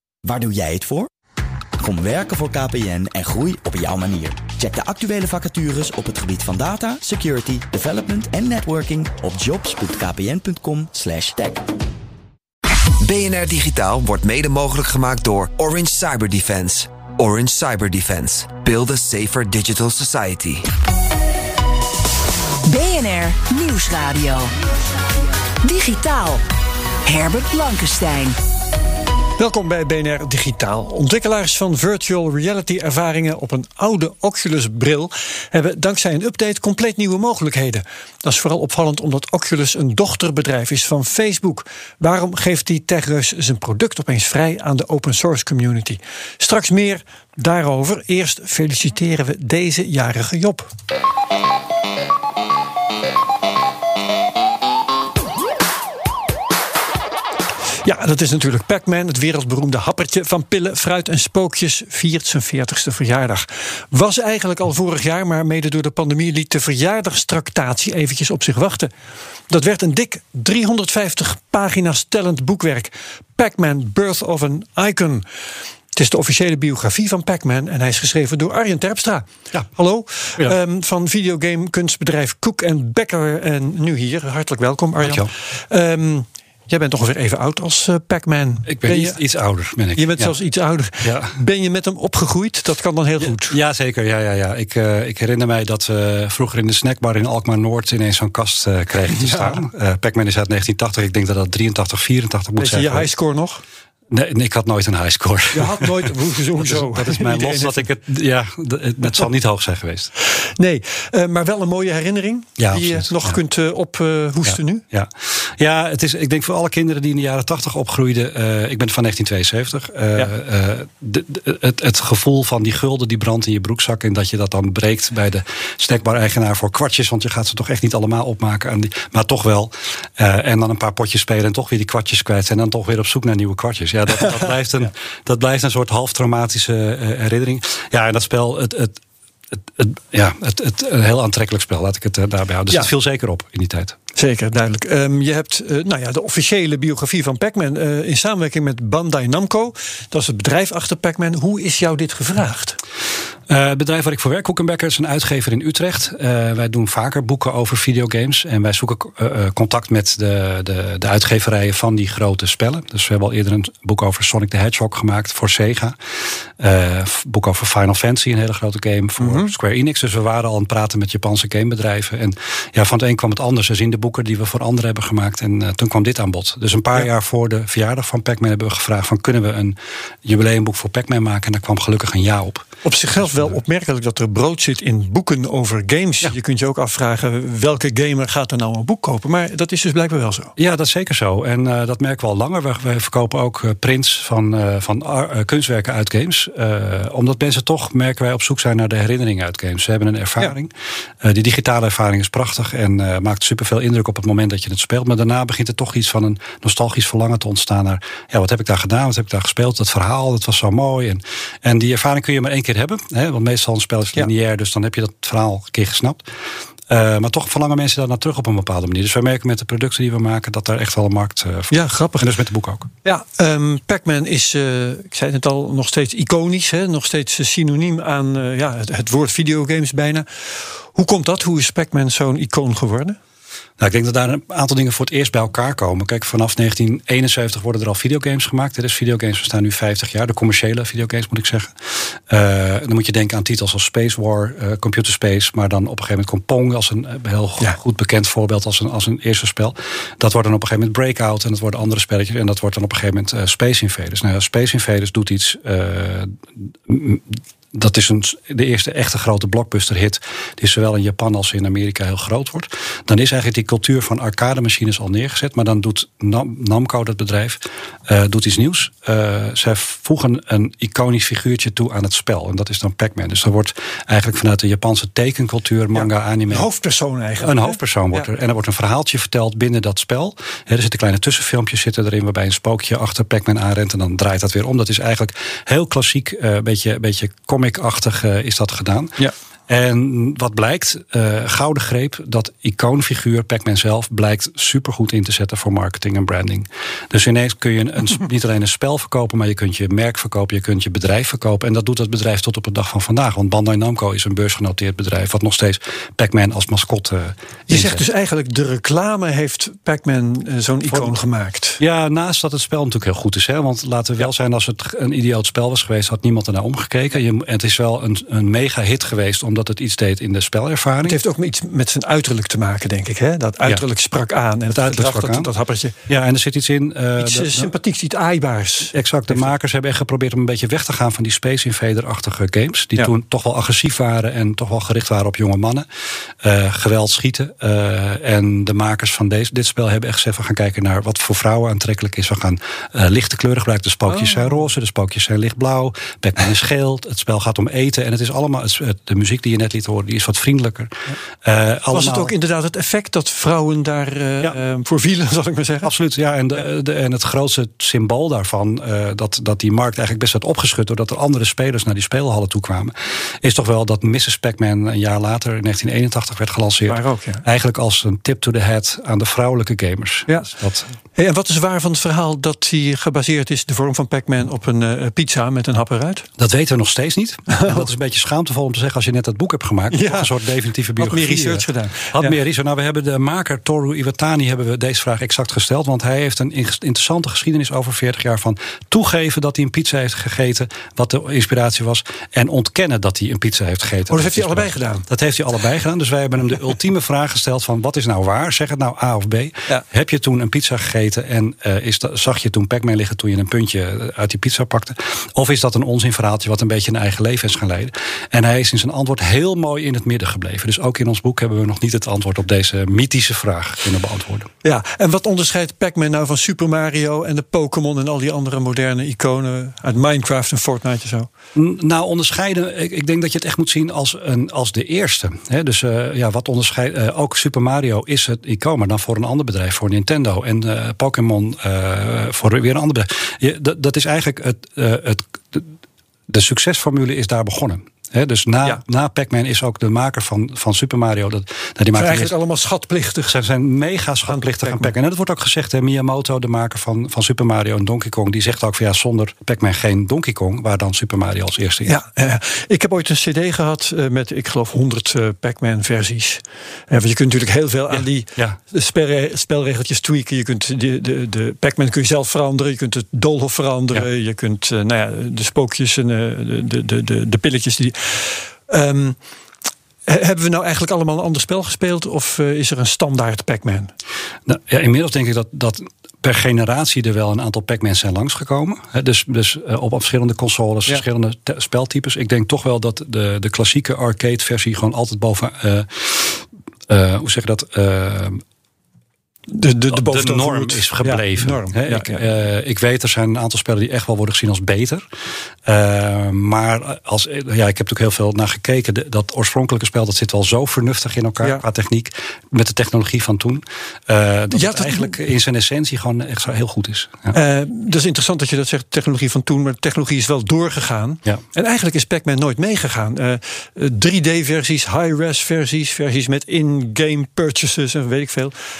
Waar doe jij het voor? Kom werken voor KPN en groei op jouw manier. Check de actuele vacatures op het gebied van data, security, development en networking op jobs.kpn.com/tech. BNR Digitaal wordt mede mogelijk gemaakt door Orange Cyber Defense. Orange Cyber Defense. Build a safer digital society. BNR Nieuwsradio. Digitaal. Herbert Blankenstein. Welkom bij BNR Digitaal. Ontwikkelaars van virtual reality ervaringen op een oude Oculus bril hebben dankzij een update compleet nieuwe mogelijkheden. Dat is vooral opvallend omdat Oculus een dochterbedrijf is van Facebook. Waarom geeft die techreus zijn product opeens vrij aan de open source community? Straks meer daarover. Eerst feliciteren we deze jarige Job. Ja, dat is natuurlijk Pac-Man, het wereldberoemde happertje van pillen, fruit en spookjes, viert zijn 40ste verjaardag. Was eigenlijk al vorig jaar, maar mede door de pandemie liet de verjaardagstractatie eventjes op zich wachten. Dat werd een dik 350 pagina's tellend boekwerk. Pac-Man, Birth of an Icon. Het is de officiële biografie van Pac-Man en hij is geschreven door Arjen Terpstra. Ja. Hallo, Ja. Ehm, van videogame kunstbedrijf Cook Becker en nu hier. Hartelijk welkom Arjan. Ehm, jij bent ongeveer even oud als eh, Pac-Man. Ik ben, je, iets, iets ouder, ben ik. je bent ja. zelfs iets ouder. Ja. Ben je met hem opgegroeid? Dat kan dan heel goed. Ja, zeker. Ja, ja, ja. Ik, eh, ik herinner mij dat we vroeger in de snackbar in Alkmaar Noord ineens zo'n kast eh, kregen te staan. Pac-Man is uit 1980. Ik denk dat dat 83, 84 moet Weet je zijn. je geweest. highscore nog? Nee, ik had nooit een highscore. Je had nooit. Hoezo? Dat is mijn Iedereen los dat ik het. Ja, het, zal niet hoog zijn geweest. Nee, eh, maar wel een mooie herinnering. Ja, die je nog ja. kunt eh, ophoesten nu. Ja, ja het is, ik denk voor alle kinderen die in de jaren 80 opgroeiden. eh, ik ben van 1972. eh, Ja. eh, de- de- het, het gevoel van die gulden die brandt in je broekzak. En dat je dat dan breekt bij de snackbar-eigenaar voor kwartjes. Want je gaat ze toch echt niet allemaal opmaken. Aan die, maar toch wel. En dan een paar potjes spelen en toch weer die kwartjes kwijt. En dan toch weer op zoek naar nieuwe kwartjes. Ja, dat, dat, blijft, een, dat blijft een soort half traumatische eh, herinnering. Ja, en dat spel. Het, het, het, het- ja, het, het, een heel aantrekkelijk spel, laat ik het eh, daarbij houden. Dus Ja. het viel zeker op in die tijd. Zeker, duidelijk. Ehm, je hebt eh, nou ja, de officiële biografie van Pac-Man eh, in samenwerking met Bandai Namco. Dat is het bedrijf achter Pac-Man. Hoe is jou dit gevraagd? Eh, het bedrijf waar ik voor werk, Koekenbekker, is een uitgever in Utrecht. Wij doen vaker boeken over videogames. En wij zoeken contact met de, de, de uitgeverijen van die grote spellen. Dus we hebben al eerder een boek over Sonic the Hedgehog gemaakt voor Sega. Boek over Final Fantasy, een hele grote game voor Square Enix. Dus we waren al aan het praten met Japanse gamebedrijven. En ja, van het een kwam het ander. Ze zien de boeken die we voor anderen hebben gemaakt. En eh, toen kwam dit aan bod. Dus een paar jaar voor de verjaardag van Pac-Man hebben we gevraagd... van kunnen we een jubileumboek voor Pac-Man maken? En daar kwam gelukkig een ja op. Op zichzelf wel opmerkelijk dat er brood zit in boeken over games. Je kunt je ook afvragen welke gamer gaat er nou een boek kopen. Maar dat is dus blijkbaar wel zo. Ja, dat is zeker zo. En eh, dat merken we al langer. Wij verkopen ook eh, prints van, eh, van eh, kunstwerken uit games. Eh, omdat mensen toch, merken wij, op zoek zijn naar de herinneringen uit games. Ze hebben een ervaring. Eh, die digitale ervaring is prachtig en eh, maakt superveel indruk op het moment dat je het speelt. Maar daarna begint er toch iets van een nostalgisch verlangen te ontstaan naar... ja, wat heb ik daar gedaan, wat heb ik daar gespeeld, dat verhaal, dat was zo mooi. En, en die ervaring kun je maar één keer hebben. Hè, want meestal een spel is lineair, dus dan heb je dat verhaal een keer gesnapt. Eh, maar toch verlangen mensen daar naar terug op een bepaalde manier. Dus wij merken met de producten die we maken dat daar echt wel een markt eh, voor Ja, grappig. En dus met de boek ook. Ja, ehm, Pac-Man is, eh, ik zei het al, nog steeds iconisch. Hè? Nog steeds synoniem aan ja, het, het woord videogames bijna. Hoe komt dat? Hoe is Pac-Man zo'n icoon geworden? Nou, ik denk dat daar een aantal dingen voor het eerst bij elkaar komen. Kijk, vanaf 1971 worden er al videogames gemaakt. Er is videogames bestaan nu 50 jaar. De commerciële videogames moet ik zeggen. Eh, dan moet je denken aan titels als Space War, eh, Computer Space. Maar dan op een gegeven moment komt Pong als een eh, heel go- goed bekend voorbeeld als een, als een eerste spel. Dat wordt dan op een gegeven moment Breakout en dat worden andere spelletjes. En dat wordt dan op een gegeven moment Space Invaders. Nou ja, Space Invaders doet iets. Eh, dat is een, de eerste echte grote blockbuster hit. Die zowel in Japan als in Amerika heel groot wordt. Dan is eigenlijk die cultuur van arcade machines al neergezet. Maar dan doet Namco, dat bedrijf, uh, doet iets nieuws. Uh, zij voegen een iconisch figuurtje toe aan het spel. En dat is dan Pac-Man. Dus er wordt eigenlijk vanuit de Japanse tekencultuur, manga, anime. Een hoofdpersoon eigenlijk. Een hoofdpersoon wordt er. En er wordt een verhaaltje verteld binnen dat spel. er zitten kleine tussenfilmpjes zitten erin waarbij een spookje achter Pac-Man aanrent. En dan draait dat weer om. Dat is eigenlijk heel klassiek, een uh, beetje, beetje comic-achtig is dat gedaan. Ja. En wat blijkt, uh, gouden greep, dat icoonfiguur Pac-Man zelf blijkt supergoed in te zetten voor marketing en branding. Dus ineens kun je een, niet alleen een spel verkopen, maar je kunt je merk verkopen, je kunt je bedrijf verkopen. En dat doet dat bedrijf tot op de dag van vandaag. Want Bandai Namco is een beursgenoteerd bedrijf, wat nog steeds Pac-Man als mascotte. Uh, je zegt dus eigenlijk, de reclame heeft Pac-Man uh, zo'n icoon gemaakt. Ja, naast dat het spel natuurlijk heel goed is. Hè? Want laten we wel zijn, als het een idioot spel was geweest, had niemand ernaar omgekeken. Je, het is wel een, een mega hit geweest, om omdat het iets deed in de spelervaring. Het heeft ook iets met zijn uiterlijk te maken, denk ik. Hè? Dat uiterlijk sprak aan. En het, uiterlijk sprak dat, aan. dat happertje. Ja, en er zit iets in. Uh, iets de, sympathieks, iets aaibaars. Exact. De makers hebben echt geprobeerd om een beetje weg te gaan van die Space Invader-achtige games. Die ja. toen toch wel agressief waren en toch wel gericht waren op jonge mannen. Uh, geweld schieten. Uh, en de makers van deze, dit spel hebben echt gezegd: we gaan kijken naar wat voor vrouwen aantrekkelijk is. We gaan lichte kleuren gebruiken. De spookjes oh. zijn roze, de spookjes zijn lichtblauw. Pac-Man is geel. Het spel gaat om eten. En het is allemaal het, de muziek die je net liet horen, die is wat vriendelijker. Ja. Uh, Was het ook inderdaad het effect dat vrouwen daar uh, ja. voor vielen, zal ik maar zeggen? Absoluut, ja. En, de, de, en het grootste symbool daarvan, dat, dat die markt eigenlijk best werd opgeschud doordat er andere spelers naar die speelhallen toe kwamen, is toch wel dat Mrs. Pac-Man een jaar later, in 1981, werd gelanceerd. Ook, ja. Eigenlijk als een tip to the head aan de vrouwelijke gamers. Ja. Dus dat... Hey, en wat is waar van het verhaal dat hij gebaseerd is, de vorm van Pac-Man, op een pizza met een hap eruit? Dat weten we nog steeds niet. dat is een beetje schaamtevol om te zeggen als je net dat boek hebt gemaakt. Ja. Een soort definitieve biografie. Had meer research gedaan. Had ja. meer research. Nou, we hebben de maker Toru Iwatani hebben we deze vraag exact gesteld. Want hij heeft een interessante geschiedenis over 40 jaar van toegeven dat hij een pizza heeft gegeten. Wat de inspiratie was. En ontkennen dat hij een pizza heeft gegeten. Oh, dat heeft hij allebei gedaan? Dat heeft hij allebei gedaan. Dus wij hebben hem de ultieme vraag gesteld van wat is nou waar? Zeg het nou A of B. Ja. Heb je toen een pizza gegeten en uh, is dat, zag je toen Pac-Man liggen toen je een puntje uit die pizza pakte? Of is dat een onzinverhaaltje wat een beetje een eigen leven is gaan leiden? En hij is in zijn antwoord heel mooi in het midden gebleven. Dus ook in ons boek hebben we nog niet het antwoord op deze mythische vraag kunnen beantwoorden. Ja, en wat onderscheidt Pac-Man nou van Super Mario en de Pokémon en al die andere moderne iconen uit Minecraft en Fortnite en zo? Nou, onderscheiden, ik, ik denk dat je het echt moet zien als, een, als de eerste. He, dus uh, ja, wat onderscheidt, uh, ook Super Mario is het icoon, maar dan voor een ander bedrijf, voor Nintendo. En uh, Pokémon voor weer een ander bedrijf. Je, dat, dat is eigenlijk het, het de, de succesformule is daar begonnen. He, dus na, ja. na Pac-Man is ook de maker van, van Super Mario. Dat, dat die maakt eigenlijk allemaal schatplichtig. Ze zijn mega schatplichtig aan Pac-Man. En dat wordt ook gezegd, hè, Miyamoto, de maker van, van Super Mario en Donkey Kong, die zegt ook van ja, zonder Pac-Man geen Donkey Kong, waar dan Super Mario als eerste is. Ja, ik heb ooit een CD gehad uh, met, ik geloof, 100 uh, Pac-Man versies. want je kunt natuurlijk heel veel ja. aan die ja. spelre spelregeltjes tweaken. Je kunt de, de, de Pac-Man kun je zelf veranderen. Je kunt het doolhof veranderen. Je kunt nou ja, de spookjes en de, de, de, de pilletjes die. Um, hebben we nou eigenlijk allemaal een ander spel gespeeld? Of uh, is er een standaard Pac-Man? Nou, ja, inmiddels denk ik dat, dat per generatie er wel een aantal Pac-Mans zijn langsgekomen. He, dus dus uh, op verschillende consoles, ja. verschillende speltypes. Ik denk toch wel dat de, de klassieke arcade versie gewoon altijd boven... Uh, hoe zeg je dat... de, de, de, de norm is gebleven. Ja, norm. He, ja, ik, ja. uh, ik weet, er zijn een aantal spellen die echt wel worden gezien als beter. Uh, maar als, ja, ik heb natuurlijk heel veel naar gekeken. De, dat oorspronkelijke spel dat zit wel zo vernuftig in elkaar qua techniek. Met de technologie van toen. Uh, dat het eigenlijk in zijn essentie gewoon echt zo heel goed is. Eh, dat is interessant dat je dat zegt, technologie van toen, maar de technologie is wel doorgegaan. En eigenlijk is Pac-Man nooit meegegaan. Eh, eh, 3D-versies, high-res versies, versies met in-game purchases en weet ik veel.